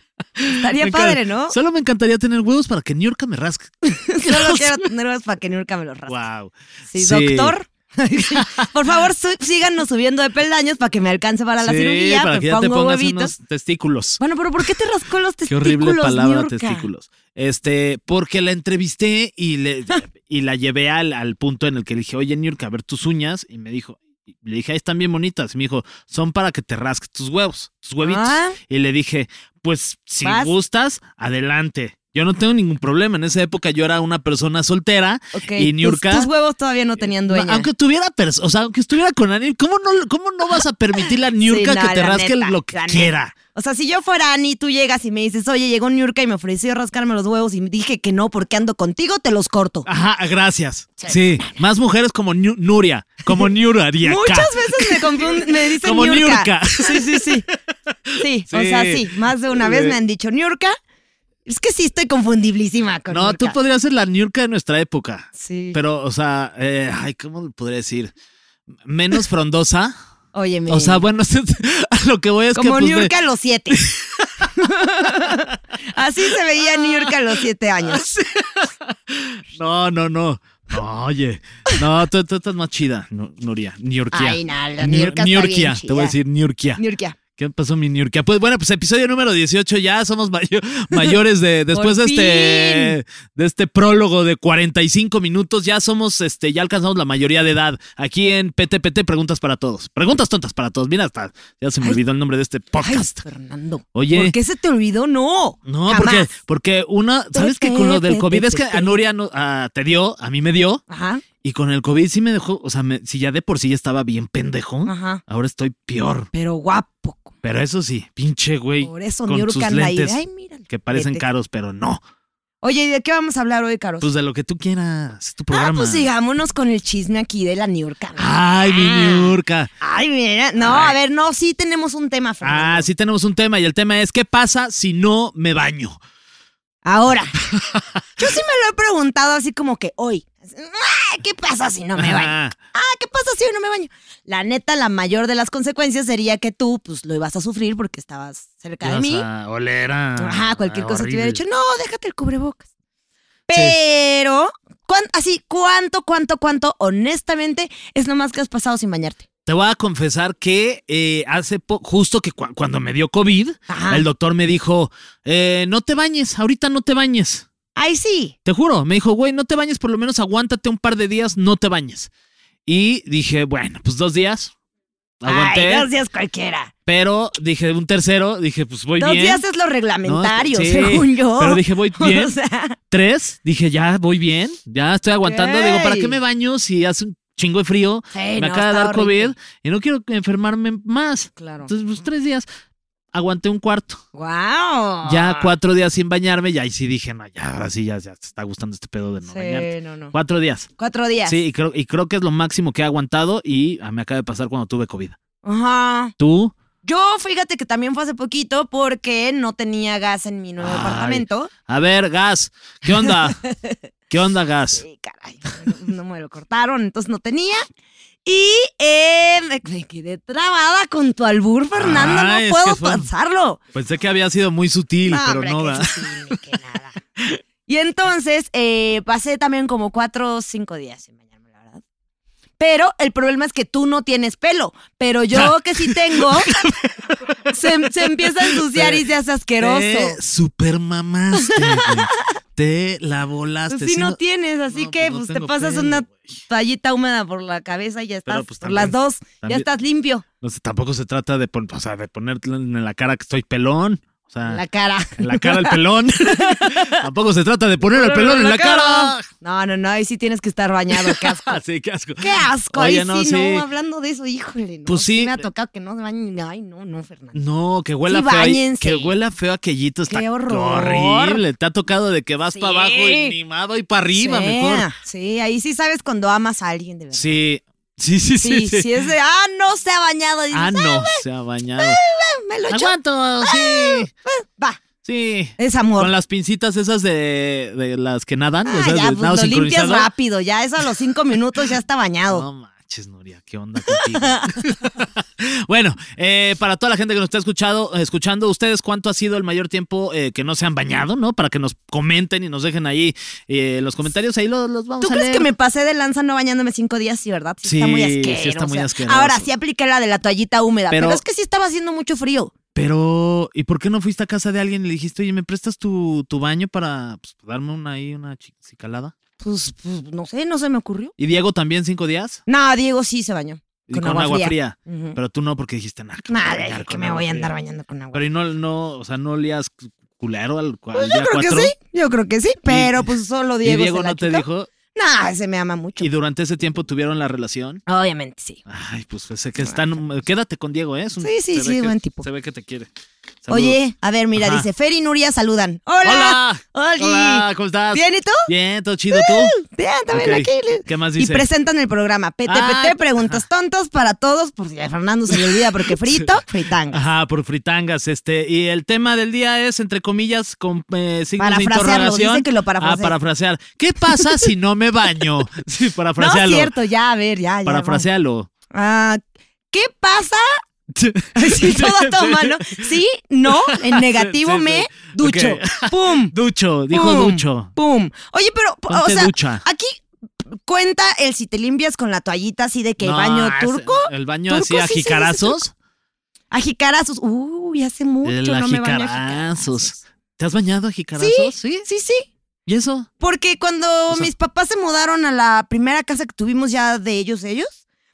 Me encanta. padre, ¿no? Solo me encantaría tener huevos para que Niurka me rasque. Solo quiero tenerlas para que Niurka me los rasque. Wow. Sí, Sí. doctor. Por favor, su- síganos subiendo de peldaños para que me alcance para la Sí, cirugía. para me que ya te pongo pongas huevitos. unos testículos. Bueno, pero ¿por qué te rascó los Qué testículos? horrible palabra, Niurka? testículos. Este, porque la entrevisté y le y la llevé al, al punto en el que le dije, oye, Niurka, a ver tus uñas. Y me dijo, y le dije, "Ay, están bien bonitas. Y me dijo, son para que te rasques tus huevos, tus huevitos. Ah. Y le dije, pues si Vas. gustas, adelante. Yo no tengo ningún problema. En esa época yo era una persona soltera. Ok, Y tus- Niurka- Tus, huevos todavía no tenían dueño. No, aunque tuviera, pers- o sea, aunque estuviera con alguien, ¿cómo no, ¿cómo no vas a permitirle a Niurka no, que te la rasque neta, lo que la quiera? O sea, si yo fuera Ani, tú llegas y me dices, oye, llegó Niurka y me ofreció rascarme los huevos y me dije que no porque ando contigo, te los corto. Ajá, gracias. Sí. Más mujeres como Nu- Nuria, como Niura Diaca. Muchas veces me confunden, me dicen Como Niurka. Niurka. Sí, sí, sí, sí. o Sí. sea, sí, más de una vez Sí. me han dicho Niurka. Es que sí estoy confundiblísima con No, tú Niurka. podrías ser la Niurka de nuestra época. Sí. Pero, o sea, eh, ay, ¿cómo lo podría decir? Menos frondosa. Óyeme. O sea, bueno, a lo que voy es que. como pues, me- Niurka a los siete. Así se veía Niurka a los siete Ah, años. No, no, no. No, oye. No, tú, tú estás más chida, Nu- Nuria. Niurkia. Ay, no, la Niur- Niurka está Niurkia, bien te voy chida. a decir Niurkia. Niurka. ¿Qué pasó, mi Niurka? Pues bueno, pues episodio número 18, ya somos mayo- mayores de después de Por este, de este prólogo de 45 minutos, ya somos, este, ya alcanzamos la mayoría de edad. Aquí en PTPT, preguntas para todos. Preguntas tontas para todos. Mira, hasta ya se me olvidó el nombre de este Ay, podcast. Fernando. Oye. ¿Por qué se te olvidó? No. No, jamás. porque, porque una, ¿sabes que con lo del COVID es que a Nuria no- ah, te dio, a mí me dio, Ajá, y con el COVID sí me dejó, o sea, me- si ya de por sí ya estaba bien pendejo, ajá. ahora estoy peor. Pero guapo. como- Pero eso sí, pinche güey. Por eso con sus Niurka anda ahí. de, lentes Ay, mira. que parecen Vete. caros, pero no. Oye, ¿y de qué vamos a hablar hoy, Carlos? Pues de lo que tú quieras, es tu ah, programa. pues sigámonos con el chisme aquí de la Niurka. Ay, mi Niurka. Ah. Ay, mira. No, a ver, no, sí tenemos un tema, Fernando. Ah, sí tenemos un tema y el tema es ¿qué pasa si no me baño? Ahora, yo sí me lo he preguntado así como que hoy. Ah, ¿Qué pasa si no me baño? Ajá. Ah, ¿qué pasa si hoy no me baño? La neta, la mayor de las consecuencias sería que tú, pues, lo ibas a sufrir porque estabas cerca de Ibas mí. a oler a- Ajá, cualquier a cosa te hubiera horrible. dicho, no, déjate el cubrebocas. Pero, ¿cuán- así, ¿cuánto, cuánto, cuánto, honestamente, es nomás que has pasado sin bañarte? Te voy a confesar que eh, hace po- justo que cu- cuando me dio COVID, Ajá. el doctor me dijo, eh, no te bañes, ahorita no te bañes. Ay, sí. Te juro, me dijo, güey, no te bañes, por lo menos aguántate un par de días, no te bañes. Y dije, bueno, pues dos días. Aguanté. Ay, dos días cualquiera. Pero dije, un tercero, dije, pues voy dos bien. días es lo reglamentario, No, sí, según yo. Pero dije, voy bien. O sea, Tres, dije, ya voy bien, ya estoy aguantando. Digo, ¿para qué me baño si hace un chingo de frío? sí, me Eh, no, acaba de está dar horrible. COVID y no quiero enfermarme más. Claro. Entonces, pues tres días. Aguanté un cuarto. Wow. Ya cuatro días sin bañarme, ya ahí sí dije, no, ya, ahora sí, ya, ya te está gustando este pedo de no bañarte. Sí, no, no. Cuatro días. Cuatro días. Sí, y creo, y creo que es lo máximo que he aguantado y ah, me acaba de pasar cuando tuve COVID. Ajá. ¿Tú? Yo, fíjate que también fue hace poquito porque no tenía gas en mi nuevo Ay. apartamento. A ver, gas, ¿qué onda? ¿Qué onda, gas? Sí, caray, no, no me lo cortaron, entonces no tenía. Y eh, me, me quedé trabada con tu albur, Fernando, Ah, es no puedo que fue- pasarlo. Pensé que había sido muy sutil, No, pero hombre, no, que ¿verdad? sí, ni que nada. Y entonces eh, pasé también como cuatro o cinco días sin bañarme, la verdad. Pero el problema es que tú no tienes pelo, pero Ah. yo que sí tengo, se, se empieza a ensuciar y se hace asqueroso. Pues Te super mamaste, güey. Te la volaste. Pues sí, Sí, no tienes, así no, que pues no pues, te tengo pasas pelo, una güey. toallita húmeda por la cabeza y ya Pero, estás, pues, por las también- dos, ya también- estás limpio No sé, tampoco se trata de, pon- o sea, de ponértelo en la cara que estoy pelón. O sea, la cara. en la cara el pelón. tampoco se trata de poner el pelón en la, cara. No, no, no, ahí sí tienes que estar bañado, qué asco. sí, qué asco. Qué asco, Oye, ahí no, sí, sí. no, hablando de eso, híjole, no, Pues sí. me ha tocado que no se bañen, ay, no, no, Fernando. No, que huela Sí, feo. ahí- báñense. Que huela feo aquellito. Está Qué horror. horrible. Te ha tocado de que vas Sí. para abajo y ni más voy para arriba, sí, mejor. Sí, ahí sí sabes cuando amas a alguien, de verdad. Sí, Sí. Sí, sí, sí. sí. si es de, ah, no se ha bañado, dices, Ah, no, se ha bañado. me lo echo, ¡Ah! Aguanto, sí. va, Sí. es amor. Con las pincitas esas de, de las que nadan, o Ah, sea, ya, de pues, nado lo limpias sincronizado. rápido, ya eso a los cinco minutos ya está bañado. No manches, Nuria, ¿qué onda contigo? bueno, eh, para toda la gente que nos está escuchado, escuchando, ¿ustedes cuánto ha sido el mayor tiempo eh, que no se han bañado, no? Para que nos comenten y nos dejen ahí eh, los comentarios, ahí los, los vamos ¿Tú a crees leer. que me pasé de lanza no bañándome cinco días? Sí, ¿verdad? Sí, está muy Sí, sí asqueroso. está muy asqueroso. Ahora sí apliqué la de la toallita húmeda, pero, Pero- es que sí estaba haciendo mucho frío. Pero, ¿y por qué no fuiste a casa de alguien y le dijiste, oye, ¿me prestas tu, tu baño para pues, darme una ahí, una chi- cicalada? Pues, pues, no sé, no se me ocurrió. ¿Y Diego también cinco días? No, Diego sí se bañó. Y Con agua fría. Ujú. Pero tú no, porque dijiste, nada. Madre, que me voy a andar bañando con agua. Pero y no, no, o sea, no olías cu- culero al, cua- al Pues yo día creo cuatro. que sí, yo creo que sí, pero pues solo Diego. y Diego se la no te quitó. dijo. Nah, se me ama mucho. Y durante ese tiempo tuvieron la relación. Obviamente sí. Ay, pues sé que están. Quédate con Diego, ¿eh? Es un- Sí, sí, se ve sí, que- buen tipo. Se ve que te quiere. Saludos. Oye, a ver, mira, Ajá. dice Fer y Nuria saludan. Hola. ¡Hola! Oli. Hola, ¿cómo estás? ¿Bien y tú? Bien, todo chido, ¿tú? Bien, también Ok. aquí. ¿Qué más Y dice? presentan el programa PTPT, Ah. preguntas tontas para todos, por si a Fernando se le olvida porque frito, fritanga. Ajá, por fritangas, este. Y el tema del día es, entre comillas, con eh, signos de Parafrasearlo, interrogación. dice que lo Ah, parafrasees. parafrasear. ¿Qué pasa si no me baño? Sí, No es parafrasealo. cierto, ya, a ver, ya, ya. vamos. Parafrasealo. Ah, ¿qué pasa si todo toma, no? Sí, no, en negativo Sí, sí, me sí. ducho. Ok. Pum, Ducho, dijo Pum. Ducho. pum. Oye, pero, p- Mm. o Ponte sea, ducha. aquí cuenta el si te limpias con la toallita así de que No, baño ese- turco. El baño ¿Turco así a sí se dice jicarazos. A jicarazos. Uy, hace mucho El no me baño a ajicarazos. jicarazos. ¿Te has bañado a jicarazos? Sí. Sí, sí. ¿Y eso? Porque cuando sea- mis papás se mudaron a la primera casa que tuvimos ya de ellos, ellos,